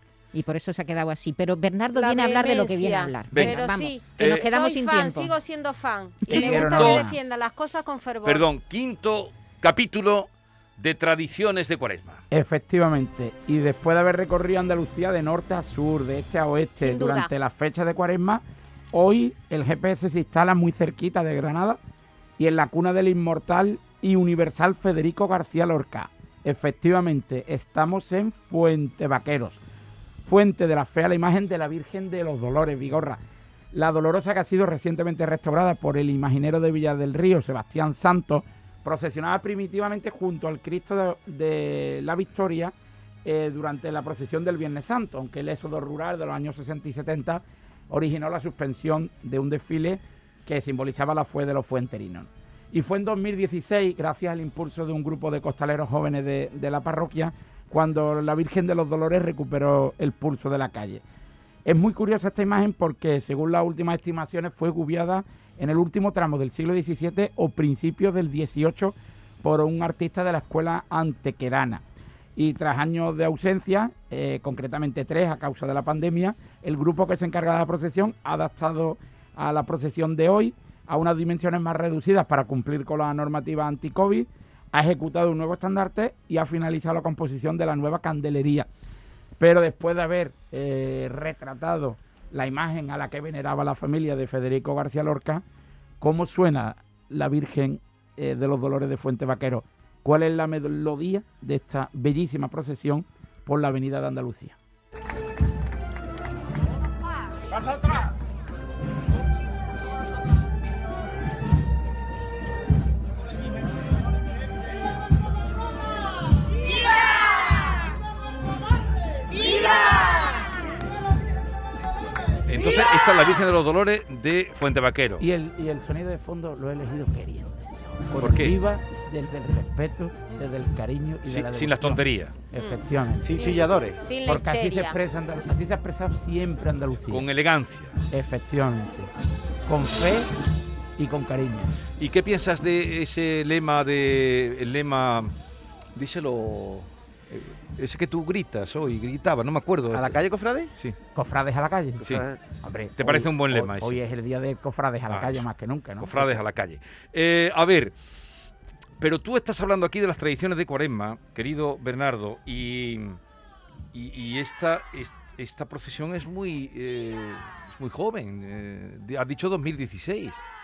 Y por eso se ha quedado así. Pero Bernardo La viene a hablar de lo que vehemencia. viene a hablar. Venga. Pero vamos. sí, Que nos eh, quedamos Soy sin fan, tiempo. sigo siendo fan. Te Y me quiero, gusta Norma. que defienda las cosas con fervor. Perdón, quinto capítulo de tradiciones de cuaresma. Efectivamente, y después de haber recorrido Andalucía de norte a sur, de este a oeste, Sin duda. durante las fechas de cuaresma, hoy el GPS se instala muy cerquita de Granada y en la cuna del inmortal y universal Federico García Lorca. Efectivamente, estamos en Fuente Vaqueros, fuente de la fe a la imagen de la Virgen de los Dolores, Vigorra. La dolorosa que ha sido recientemente restaurada por el imaginero de Villa del Río, Sebastián Santos, procesionaba primitivamente junto al Cristo de, de la Victoria eh, durante la procesión del Viernes Santo, aunque el éxodo rural de los años 60 y 70 originó la suspensión de un desfile que simbolizaba la fe de los fuenterinos. Y fue en 2016, gracias al impulso de un grupo de costaleros jóvenes de, de la parroquia, cuando la Virgen de los Dolores recuperó el pulso de la calle. Es muy curiosa esta imagen porque, según las últimas estimaciones, fue gubiada en el último tramo del siglo XVII o principios del XVIII por un artista de la escuela antequerana. Y tras años de ausencia, eh, concretamente tres a causa de la pandemia, el grupo que se encarga de la procesión ha adaptado a la procesión de hoy a unas dimensiones más reducidas para cumplir con la normativa anti-COVID, ha ejecutado un nuevo estandarte y ha finalizado la composición de la nueva candelería. Pero después de haber eh, retratado la imagen a la que veneraba la familia de Federico García Lorca, ¿cómo suena la Virgen eh, de los Dolores de Fuente Vaquero? ¿Cuál es la melodía de esta bellísima procesión por la avenida de Andalucía? Entonces, esta es la Virgen de los Dolores de Fuente Vaquero. Y el, y el sonido de fondo lo he elegido queriendo. ¿Por Porque qué? Viva desde el respeto, desde el cariño y de Sin- la sin las devoción. tonterías. Efectivamente. Sin chilladores. Sin la Porque así se, histeria. expresa Andalu- así se ha expresado siempre Andalucía. Con elegancia. Efectivamente. Con fe y con cariño. ¿Y qué piensas de ese lema de el lema díselo eh, ese que tú gritas hoy, gritaba, no me acuerdo. ¿A la calle, cofrade? Sí. Cofrades a la calle. Sí. Cofrade. Hombre, ¿Te parece un buen lema hoy, ese? hoy es el día de cofrades a la Ah, calle eso. más que nunca, ¿no? Cofrades a la calle. Eh, a ver, pero tú estás hablando aquí de las tradiciones de Cuaresma, querido Bernardo, y, y- y esta, es- esta procesión es muy, eh, es muy joven. eh, di- has dicho 2016.